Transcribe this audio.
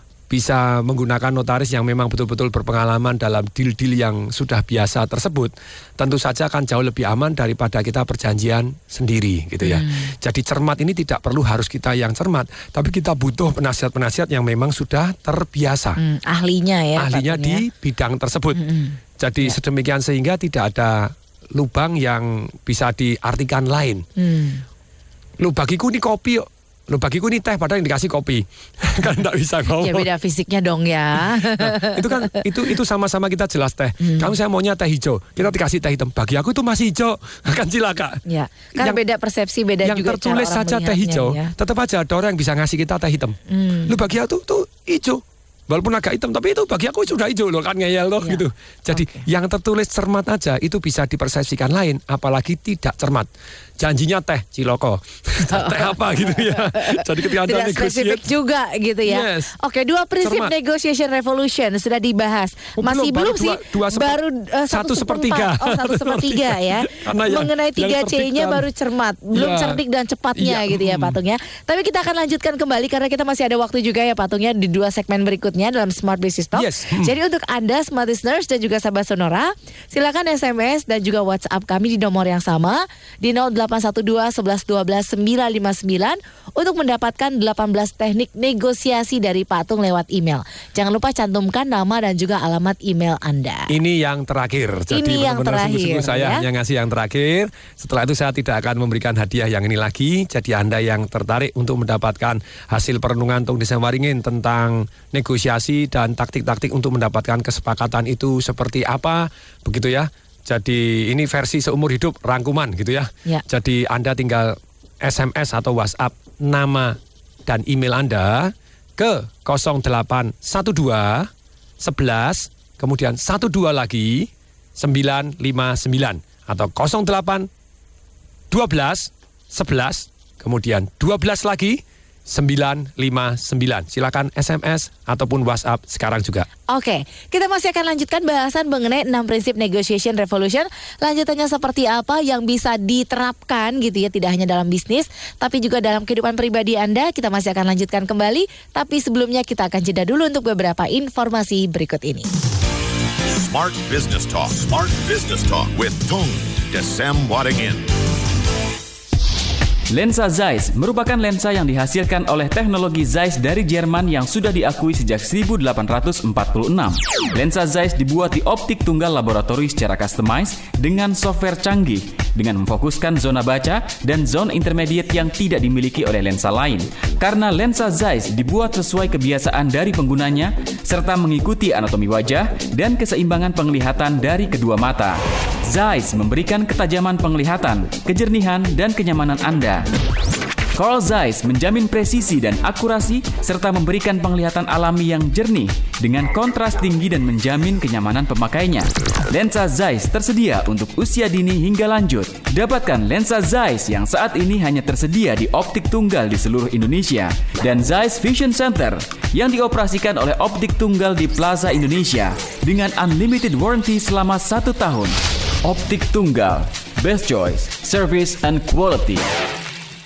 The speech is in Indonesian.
bisa menggunakan notaris yang memang betul-betul berpengalaman dalam deal-deal yang sudah biasa tersebut, tentu saja akan jauh lebih aman daripada kita perjanjian sendiri gitu ya. Jadi cermat ini tidak perlu harus kita yang cermat, tapi kita butuh penasihat-penasihat yang memang sudah terbiasa Hmm, ahlinya ya. Ahlinya di ya. bidang tersebut. Jadi sedemikian sehingga tidak ada lubang yang bisa diartikan lain. Hmm. Lu bagiku ini kopi yuk. Lu bagiku ini teh padahal yang dikasih kopi. kan enggak bisa ngomong. Ya beda fisiknya dong ya. Nah, itu kan itu itu sama-sama kita jelas teh. Hmm. Kamu saya maunya teh hijau, kita dikasih teh hitam. Bagi aku itu masih hijau, kan cilaka. ya, kan Yang- beda persepsi, beda yang juga tertulis cara orang saja teh hijau, ya. tetap aja ada orang yang bisa ngasih kita teh hitam. Hmm. Lu bagi aku tuh hijau. Walaupun agak hitam, tapi itu bagi aku sudah hijau loh kan ngeyel loh Ya. gitu. Jadi Oke. yang tertulis cermat aja itu bisa dipersepsikan lain, apalagi tidak cermat. Janjinya teh ciloko, teh apa gitu ya. Jadi ketika anda Tidak spesifik juga gitu ya. Yes. Oke, dua prinsip Cermat. negotiation revolution sudah dibahas. Oh, Masih belum, belum, sih? dua- dua baru eh, satu sepertiga. Oh, satu sepertiga ya. Karena yang- Mengenai tiga cerdik C-nya dan- baru cermat, belum Iya. cerdik dan cepatnya Iya, gitu ya mm. Patung ya. Tapi kita akan lanjutkan kembali karena kita masih ada waktu juga ya Patungnya di dua segmen berikutnya dalam Smart Business Talk. Yes. Mm. Jadi untuk Anda Smart Listeners dan juga sahabat Sonora, silakan SMS dan juga WhatsApp kami di nomor yang sama di 0812 11 12 959 untuk mendapatkan 18 teknik negosiasi dari Pak Tung lewat email. Jangan lupa cantumkan nama dan juga alamat email Anda. Ini yang terakhir. Jadi Ini yang benar-benar terakhir, sungguh-sungguh saya ya. hanya ngasih yang terakhir. Setelah itu saya tidak akan memberikan hadiah yang ini lagi. Jadi Anda yang tertarik untuk mendapatkan hasil perenungan Tung Desa Waringin tentang negosiasi dan taktik-taktik untuk mendapatkan kesepakatan itu seperti apa, begitu ya. Jadi ini versi seumur hidup rangkuman gitu ya. Ya. Jadi Anda tinggal SMS atau WhatsApp nama dan email Anda ke 0812 11 kemudian 12 lagi 959 atau 08 12 11 kemudian 12 lagi 959. Silakan SMS ataupun WhatsApp sekarang juga. Oke, kita masih akan lanjutkan bahasan mengenai 6 prinsip negotiation revolution. Lanjutannya seperti apa yang bisa diterapkan gitu ya, tidak hanya dalam bisnis, tapi juga dalam kehidupan pribadi Anda. Kita masih akan lanjutkan kembali, tapi sebelumnya kita akan jeda dulu untuk beberapa informasi berikut ini. Smart Business Talk. Smart Business Talk with Tung Desem Wadingin. Lensa Zeiss merupakan lensa yang dihasilkan oleh teknologi Zeiss dari Jerman yang sudah diakui sejak 1846. Lensa Zeiss dibuat di optik tunggal laboratori secara customized dengan software canggih dengan memfokuskan zona baca dan zona intermediate yang tidak dimiliki oleh lensa lain. Karena lensa Zeiss dibuat sesuai kebiasaan dari penggunanya serta mengikuti anatomi wajah dan keseimbangan penglihatan dari kedua mata. Zeiss memberikan ketajaman penglihatan, kejernihan, dan kenyamanan Anda. Carl Zeiss menjamin presisi dan akurasi serta memberikan penglihatan alami yang jernih dengan kontras tinggi dan menjamin kenyamanan pemakainya. Lensa Zeiss tersedia untuk usia dini hingga lanjut. Dapatkan lensa Zeiss yang saat ini hanya tersedia di optik tunggal di seluruh Indonesia dan Zeiss Vision Center yang dioperasikan oleh optik tunggal di Plaza Indonesia dengan unlimited warranty selama satu tahun. Optik tunggal, best choice, service, and quality.